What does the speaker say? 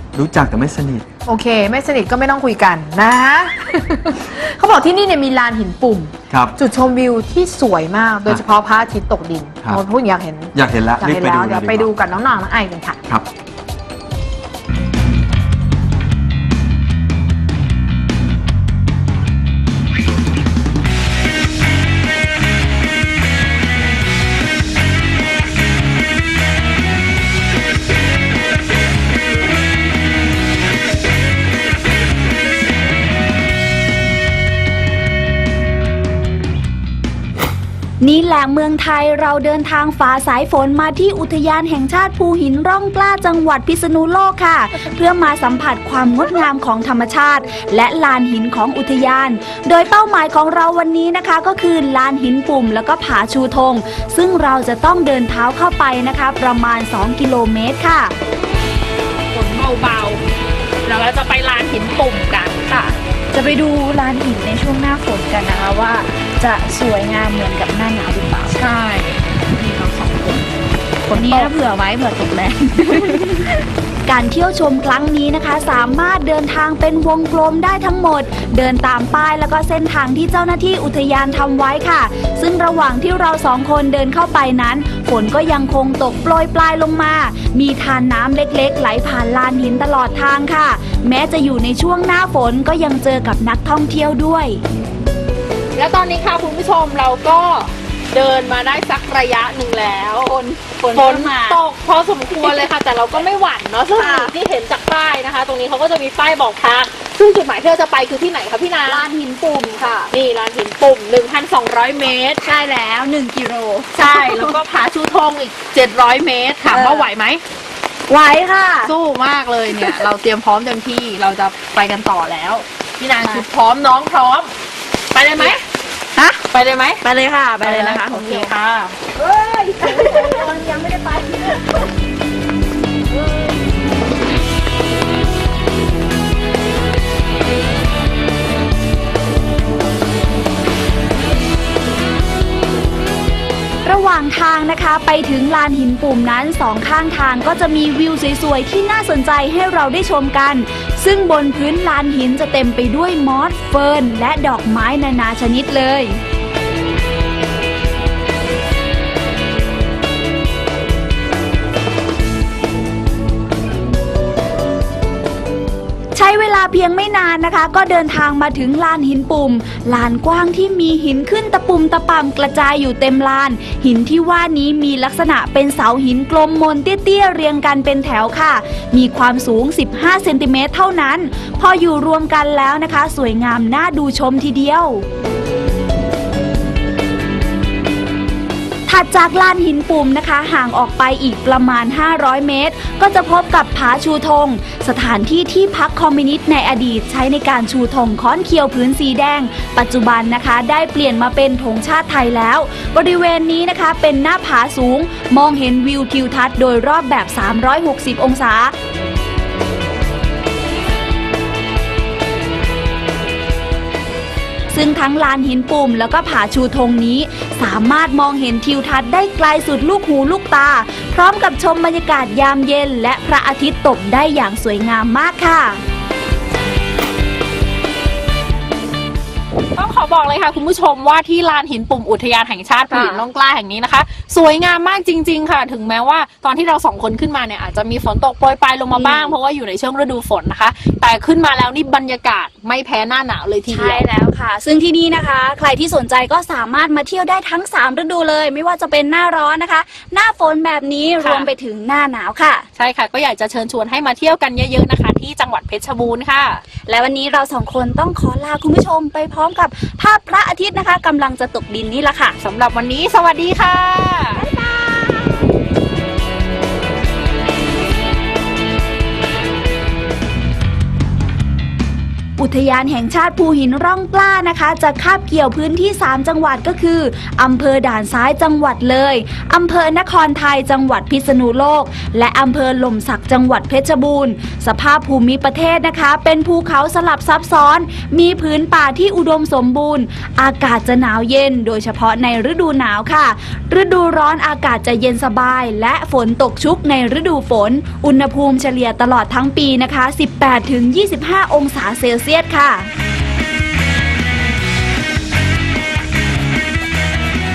รู้จักแต่ไม่สนิท โอเค ไม่สนิทก็ไม่ต้องคุยกันนะ เขาบอกที่นี่เนี่ยมีลานหินปุ่ม ครับ จุดชมวิวที่สวยมาก โดยเฉพาะพระอาทิตย์ตกดินครับ โอ้พูดอยากเห็น อยากเห็นแล้วอยากรีบเห็นไปแล้ดูวเดี๋ยวลไปดูกว่ากับน้องๆน้องไอกันค่ะ ครับ นี่แหละเมืองไทยเราเดินทางฝ่าสายฝนมาที่อุทยานแห่งชาติภูหินร่องกล้าจังหวัดพิษณุโลกค่ะ เพื่อมาสัมผัสความงดงามของธรรมชาติ และลานหินของอุทยาน โดยเป้าหมายของเราวันนี้นะคะก็คือลานหินปุ่มแล้วก็ผาชูธง ซึ่งเราจะต้องเดินเท้าเข้าไปนะคะ ประมาณ 2 กิโลเมตรค่ะฝนเบาๆแล้วเราจะไปลานหินปุ่มกันค่ะ จะไปดูลานหินในช่วงหน้าฝนกันนะคะว่า จะสวยงามเหมือนกับหน้าหนาวหรือเปล่า ใช่มีเราสองคนคนนี้นะเผื่อไว้เผื่อตกแรงการเที่ยวชมครั้งนี้นะคะ สามารถเดินทางเป็นวงกลมได้ทั้งหมด เดินตามป้ายแล้วก็เส้นทางที่เจ้าหน้าที่อุทยานทำไว้ค่ะ ซึ่งระหว่างที่เราสองคนเดินเข้าไปนั้นฝนก็ยังคงตกโปรยปลายลงมา มีทานน้ำเล็กๆ ไหลผ่านลานหินตลอดทางค่ะ แม้จะอยู่ในช่วงหน้าฝนก็ยังเจอกับนักท่องเที่ยวด้วย แล้วตอนนี้ค่ะคุณผู้ชมเราก็เดินมาได้สักระยะหนึ่งแล้วฝนฝนฝนมาตกพอสมควรเลยค่ะ แต่เราก็ไม่หวั่นเนาะซึ่งค่ะ ที่เห็นจากป้ายนะคะ ตรงนี้เขาก็จะมีป้ายบอกทางซึ่งจุดหมายที่เราจะไปคือที่ไหนคะพี่นาลานหินปุ่มค่ะ นี่ลานหินปุ่ม 1,200 เมตร ใช่แล้ว 1กิโล ใช่ แล้วก็ผาชูธงอีก 700 เมตรถามเออว่าไหวไหม ไหวค่ะ สู้มากเลยเนี่ย เราเตรียมพร้อมเต็มที่เราจะไปกันต่อแล้ว พี่นางคือพร้อมน้องพร้อม ไปเลยไหม ฮะ ไปเลยไหมไปเลยค่ะ ไปเลยนะคะโอเคค่ะยังไม่ได้ไประหว่างทางนะคะไปถึงลานหินปุ่มนั้นสองข้างทางก็จะมีวิวสวยๆ ที่น่าสนใจให้เราได้ชมกัน ซึ่งบนพื้นลานหินจะเต็มไปด้วยมอสเฟิร์นและดอกไม้นานาชนิดเลย เวลาเพียงไม่นานนะคะ ก็เดินทางมาถึงลานหินปุ่ม ลานกว้างที่มีหินขึ้นตะปุ่มตะป่ำกระจายอยู่เต็มลาน หินที่ว่านี้มีลักษณะเป็นเสาหินกลมมนเตี้ยๆเรียงกันเป็นแถวค่ะ มีความสูง 15 เซนติเมตรเท่านั้น พออยู่รวมกันแล้วนะคะ สวยงามน่าดูชมทีเดียว ถัดจากลานหินปุ่มนะคะ ห่างออกไปอีกประมาณ 500 เมตร ก็จะพบกับผาชูธง สถานที่ที่พักคอมมิวนิสต์ในอดีตใช้ในการชูธงค้อนเคียวพื้นสีแดง ปัจจุบันนะคะได้เปลี่ยนมาเป็นธงชาติไทยแล้ว บริเวณนี้นะคะเป็นหน้าผาสูง มองเห็นวิวทิวทัศน์โดยรอบแบบ 360 องศา ซึ่งทั้งลานหินปุ่มแล้วก็ผาชูธงนี้ สามารถมองเห็นทิวทัศน์ได้ไกลสุดลูกหูลูกตา พร้อมกับชมบรรยากาศยามเย็น และพระอาทิตย์ตกได้อย่างสวยงามมากค่ะ บอกเลยค่ะคุณผู้ชมว่าที่ลานหินปุ่มอุทยานแห่งชาติภูหินค่ะล่องกล้าแห่งนี้นะคะ สวยงามมากจริง ๆ ค่ะ ถึงแม้ว่าตอนที่เราสองคนขึ้นมาเนี่ยอาจจะมีฝนตกโปรยปลายลงมาบ้างเพราะว่าอยู่ในช่วงฤดูฝนนะคะ แต่ขึ้นมาแล้วนี่บรรยากาศไม่แพ้หน้าหนาวเลยทีเดีใช่ยวแล้วค่ะ ซึ่งที่นี่นะคะ ใครที่สนใจก็สามารถมาเที่ยวได้ทั้ง 3 ฤดูเลย ไม่ว่าจะเป็นหน้าร้อนนะคะ หน้าฝนแบบนี้รค่ะวมไปถึงหน้าหนาวค่ะ ใช่ค่ะ ก็อยากจะเชิญชวนให้มาเที่ยวกันเยอะๆนะคะ ที่จังหวัดเพชรบูรณ์ค่ะ และวันนี้เราสองคนต้องขอลาคุณผู้ชมไปพร้อมกับถ้าพพระอาทิตย์นะคะกำลังจะตกดินนี่ละค่ะสำหรับวันนี้สวัสดีค่ะ ทยานแห่งชาติภูหินร่องกล้านะคะ จะคาบเกี่ยวพื้นที่ 3 จังหวัดก็คืออำเภอด่านซ้ายจังหวัดเลยอำเภอนครไทยจังหวัดพิษณุโลก และอำเภอหล่มสักจังหวัดเพชรบูรณ์สภาพภูมิประเทศนะคะ เป็นภูเขาสลับซับซ้อน มีพื้นป่าที่อุดมสมบูรณ์ อากาศจะหนาวเย็น โดยเฉพาะในฤดูหนาวค่ะ ฤดูร้อนอากาศจะเย็นสบาย และฝนตกชุกในฤดูฝน อุณหภูมิเฉลี่ยตลอดทั้งปีนะคะ 18-25 องศาเซลเซียสค่ะ